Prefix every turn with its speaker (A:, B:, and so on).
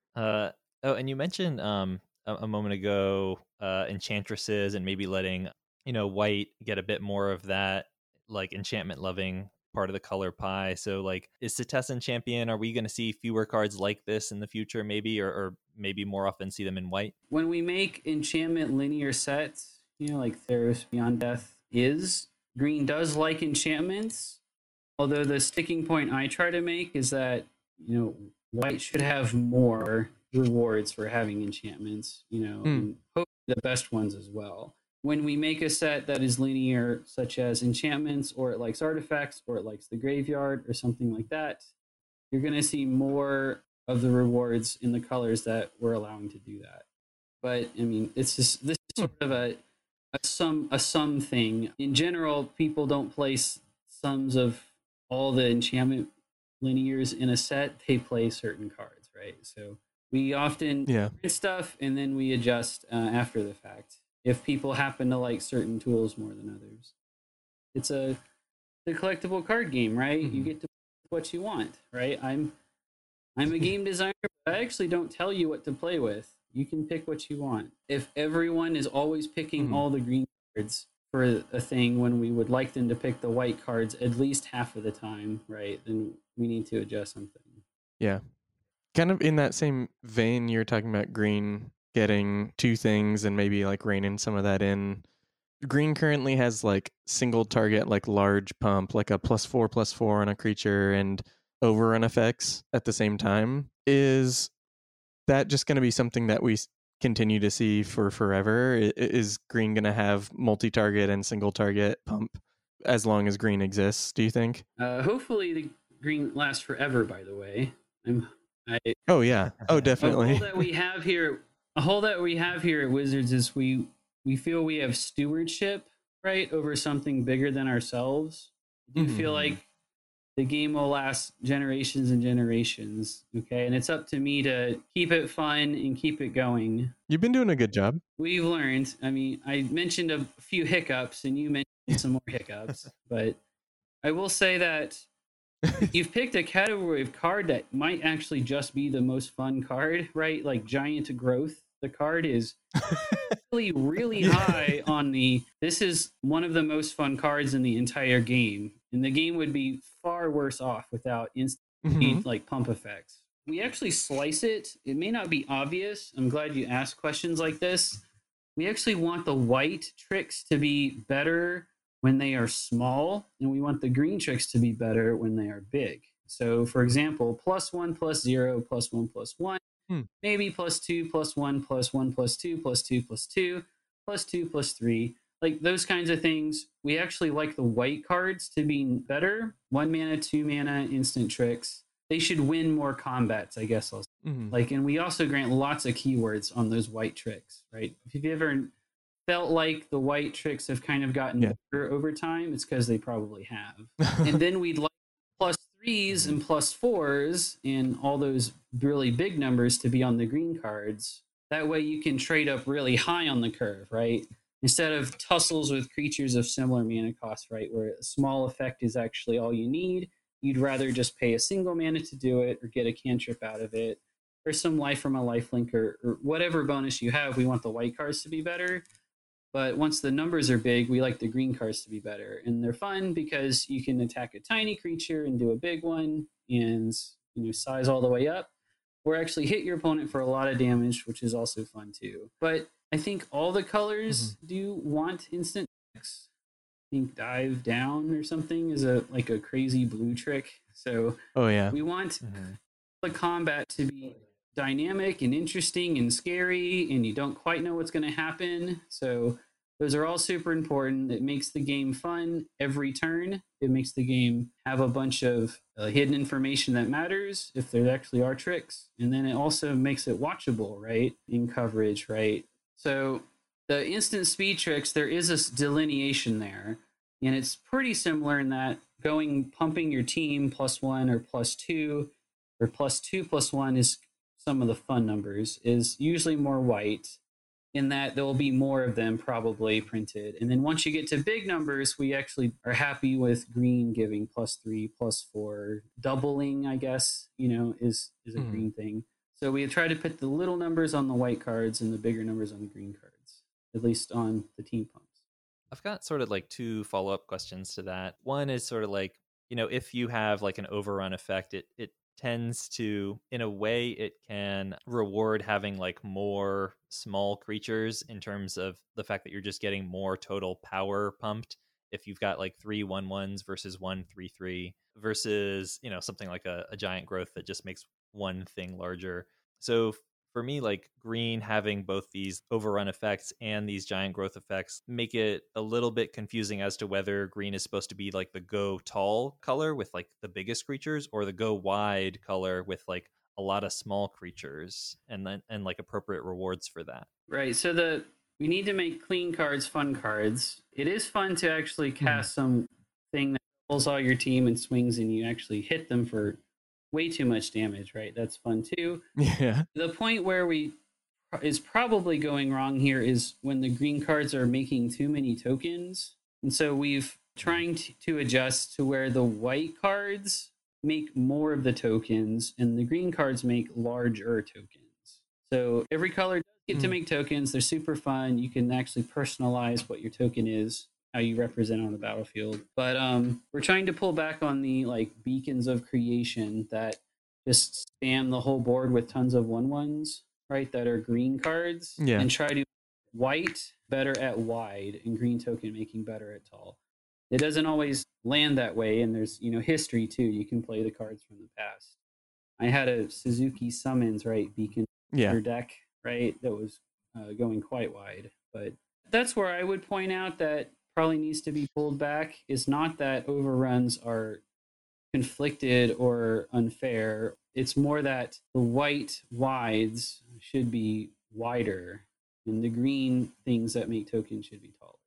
A: Uh, oh, and you mentioned um a, a moment ago uh enchantresses and maybe letting you know white get a bit more of that like enchantment loving part of the color pie. So like is Setessan Champion? Are we going to see fewer cards like this in the future, maybe, or, or maybe more often see them in white?
B: When we make enchantment linear sets, you know, like Theros Beyond Death is, green does like enchantments. Although the sticking point I try to make is that, you know, white should have more rewards for having enchantments, you know,
C: Hmm.
B: and hopefully the best ones as well. When we make a set that is linear, such as enchantments, or it likes artifacts, or it likes the graveyard, or something like that, you're going to see more of the rewards in the colors that we're allowing to do that. But I mean, it's just this is sort of a a sum a sum thing. In general, people don't place sums of all the enchantment linears in a set. They play certain cards, right? So we often
C: yeah.
B: print stuff and then we adjust uh, after the fact if people happen to like certain tools more than others. It's a the collectible card game, right? You
C: Mhm.
B: get to what you want, right? I'm I'm a game designer, but I actually don't tell you what to play with. You can pick what you want. If everyone is always picking
C: Mhm.
B: all the green cards for a thing when we would like them to pick the white cards at least half of the time, right? Then we need to adjust something.
C: Yeah. Kind of in that same vein, you're talking about green getting two things and maybe like reining some of that in. Green currently has like single target, like large pump, like a plus four, plus four on a creature and overrun effects at the same time. Is that just going to be something that we continue to see for forever? Is green going to have multi target and single target pump as long as green exists, do you think?
B: Uh, hopefully the green lasts forever. By the way, I'm I
C: Oh, yeah. Oh, definitely.
B: that we have here a hole that we have here at wizards is we we feel we have stewardship right over something bigger than ourselves do you feel
C: Mhm.
B: like the game will last generations and generations okay and it's up to me to keep it fun and keep it going
C: You've been doing a good job.
B: we've learned i mean i mentioned a few hiccups and you mentioned some more hiccups but i will say that you've picked a category of card that might actually just be the most fun card, right? Like giant growth. The card is really, really high on the. This is one of the most fun cards in the entire game, and the game would be far worse off without instant
C: Mhm.
B: like pump effects. We actually slice it. It may not be obvious. I'm glad you asked questions like this. We actually want the white tricks to be better when they are small, and we want the green tricks to be better when they are big. So, for example, plus one, plus zero, plus one, plus one,
C: Hmm.
B: maybe plus two, plus one, plus one, plus two, plus two, plus two, plus two, plus three. Like those kinds of things. We actually like the white cards to be better. One mana, two mana, instant tricks. They should win more combats, I guess I'll
C: Mhm.
B: like and we also grant lots of keywords on those white tricks right if you've ever felt like the white tricks have kind of gotten
C: Yeah.
B: better over time it's because they probably have and then we'd like plus threes and plus fours and all those really big numbers to be on the green cards that way you can trade up really high on the curve right instead of tussles with creatures of similar mana cost right where a small effect is actually all you need you'd rather just pay a single mana to do it or get a cantrip out of it or some life from a life link or, or whatever bonus you have. We want the white cards to be better. But once the numbers are big we like the green cards to be better. And they're fun because you can attack a tiny creature and do a big one and you know size all the way up or actually hit your opponent for a lot of damage which is also fun too. But i think all the colors do want instant tricks i think dive down or something is a like a crazy blue trick so
C: oh yeah.
B: we want
A: Mhm.
B: the combat to be dynamic and interesting and scary, and you don't quite know what's going to happen. So those are all super important. It makes the game fun every turn. It makes the game have a bunch of uh, hidden information that matters if there actually are tricks. And then it also makes it watchable, right? In coverage, right? So the instant speed tricks, there is a delineation there. And it's pretty similar in that going pumping your team plus one or plus two or plus two plus one is some of the fun numbers, is usually more white in that there will be more of them probably printed. And then once you get to big numbers, we actually are happy with green giving plus three, plus four, doubling, I guess, you know, is is a mm. green thing. So we try to put the little numbers on the white cards and the bigger numbers on the green cards, at least on the team pumps.
A: I've got sort of like two follow up questions to that. One is sort of like, you know, if you have like an overrun effect, it it tends to in a way it can reward having like more small creatures in terms of the fact that you're just getting more total power pumped if you've got like three one ones versus one three three versus you know something like a, a giant growth that just makes one thing larger so for me, like green having both these overrun effects and these giant growth effects make it a little bit confusing as to whether green is supposed to be like the go tall color with like the biggest creatures or the go wide color with like a lot of small creatures and then and like appropriate rewards for that.
B: Right. So the we need to make clean cards fun cards. It is fun to actually hmm. cast mm. some thing that pulls all your team and swings and you actually hit them for way too much damage, right? That's fun too.
C: Yeah.
B: The point where we is probably going wrong here is when the green cards are making too many tokens. And so we've trying to, to adjust to where the white cards make more of the tokens and the green cards make larger tokens. So every color does get mm. to hmm. make tokens. They're super fun. You can actually personalize what your token is how you represent on the battlefield. But um, we're trying to pull back on the like beacons of creation that just spam the whole board with tons of one ones, right? That are green cards,
C: yeah.
B: and try to white better at wide and green token making better at tall. It doesn't always land that way, and there's you know history too. You can play the cards from the past. I had a Suzuki summons right beacon
C: yeah.
B: deck right that was uh, going quite wide, but that's where I would point out that probably needs to be pulled back is not that overruns are conflicted or unfair. It's more that the white wides should be wider and the green things that make tokens should be taller.